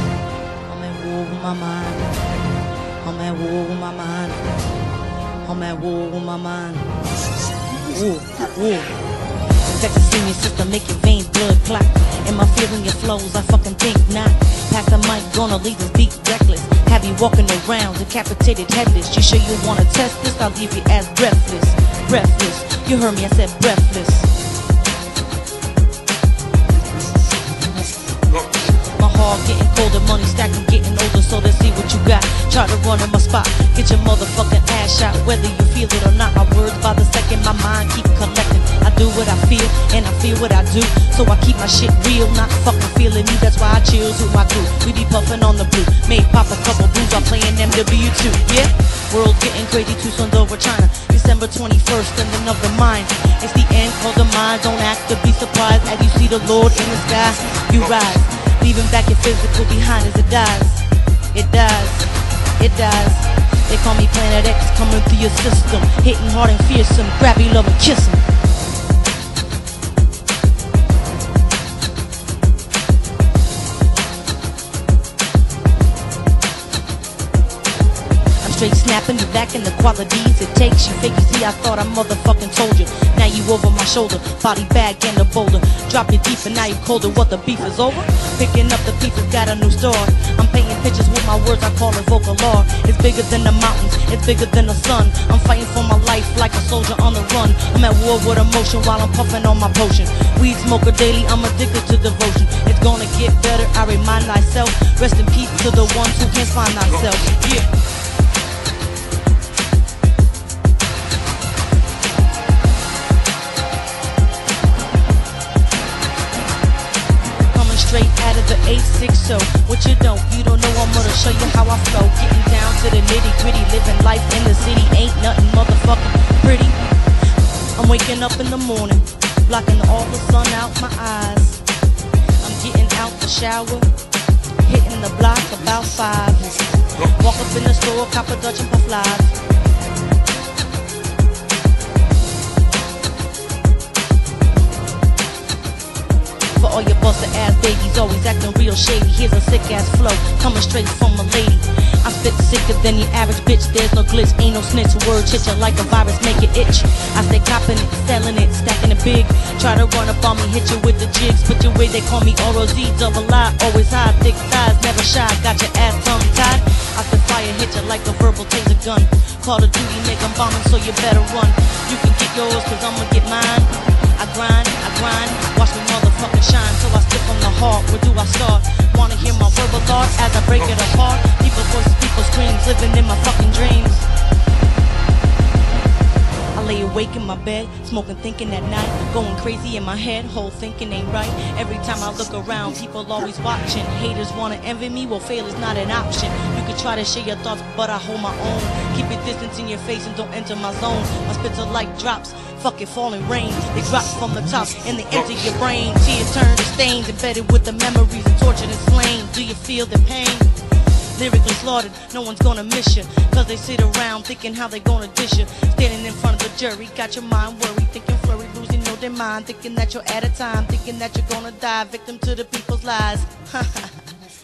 I'm at war with my mind. I'm at war with my mind. I'm at war with my mind. War, war. Infect the senior system, make your veins blood clot. Am I feeling your flows? I fucking think not. Pack the mic, gonna leave this beat reckless. Have you walking around decapitated headless? You sure you wanna test this? I'll leave you as breathless, breathless. You heard me, I said breathless. Heart getting colder, money stacking, getting older, so let's see what you got. Try to run in my spot, get your motherfucking ass shot, whether you feel it or not. My words by the second, my mind keep collecting. I do what I feel, and I feel what I do, so I keep my shit real, not fucking feeling me. That's why I chills with my crew. We be puffing on the blue, may pop a couple blues while playing MW2. Yeah, world getting crazy, two suns over China. December 21st, and another mind. It's the end, close the mind, don't act to be surprised as you see the Lord in the sky. You rise, leaving back your physical behind as it dies. It dies, it dies. They call me Planet X coming through your system, hitting hard and fearsome. Grab you, love and kiss 'em. I'm straight snapping you back in the qualities it takes. You fake you see, I thought I motherfucking told you. Now you over my shoulder, body bag and a boulder. Drop you deep and now you colder. What the beef is over? Picking up the pieces, got a new store. I'm painting pictures with my words, I call it vocal art. It's bigger than the mountains, it's bigger than the sun. I'm fighting for my life like a soldier on the run. I'm at war with emotion while I'm puffing on my potion. Weed smoker daily, I'm addicted to devotion. It's gonna get better, I remind myself. Rest in peace to the ones who can't find themselves. Yeah. 860. What you don't, you don't know, I'm gonna show you how I flow. Getting down to the nitty gritty, living life in the city ain't nothing motherfucking pretty. I'm waking up in the morning, blocking all the sun out my eyes. I'm getting out the shower, hitting the block about five. Walk up in the store, cop a Dutch and puff live. Babies, always acting real shady. Here's a sick ass flow, coming straight from a lady. I spit sicker than your average bitch. There's no glitch, ain't no snitch. Word you like a virus, make it itch. I stay copping it, selling it, stacking it big. Try to run up on me, hit you with the jigs. Put your way, they call me Oro Z, double I. Always high, thick thighs, never shy. Got your ass tongue tied. I spit fire, hit you like a verbal taser gun. Call of duty, make make 'em bombing, so you better run. You can get yours, cause I'ma get mine. Motherfucking shine. So I stick on the heart, where do I start? Wanna hear my verbal art as I break it apart? People's voices, people's screams, living in my fucking dreams. Awake in my bed, smoking, thinking at night, going crazy in my head, whole thinking ain't right. Every time I look around, people always watching. Haters wanna envy me, well, fail is not an option. You can try to share your thoughts, but I hold my own. Keep your distance in your face and don't enter my zone. My spits are like drops, fuck it, falling rain. They drop from the top and they enter your brain. Tears turn to stains, embedded with the memories and tortured and slain. Do you feel the pain? Lyrically slaughtered, no one's gonna miss you. Cause they sit around thinking how they gonna dish you. Standing in front of the jury, got your mind worried, thinking flurry, losing know their mind, thinking that you're at a time, thinking that you're gonna die, victim to the people's lies.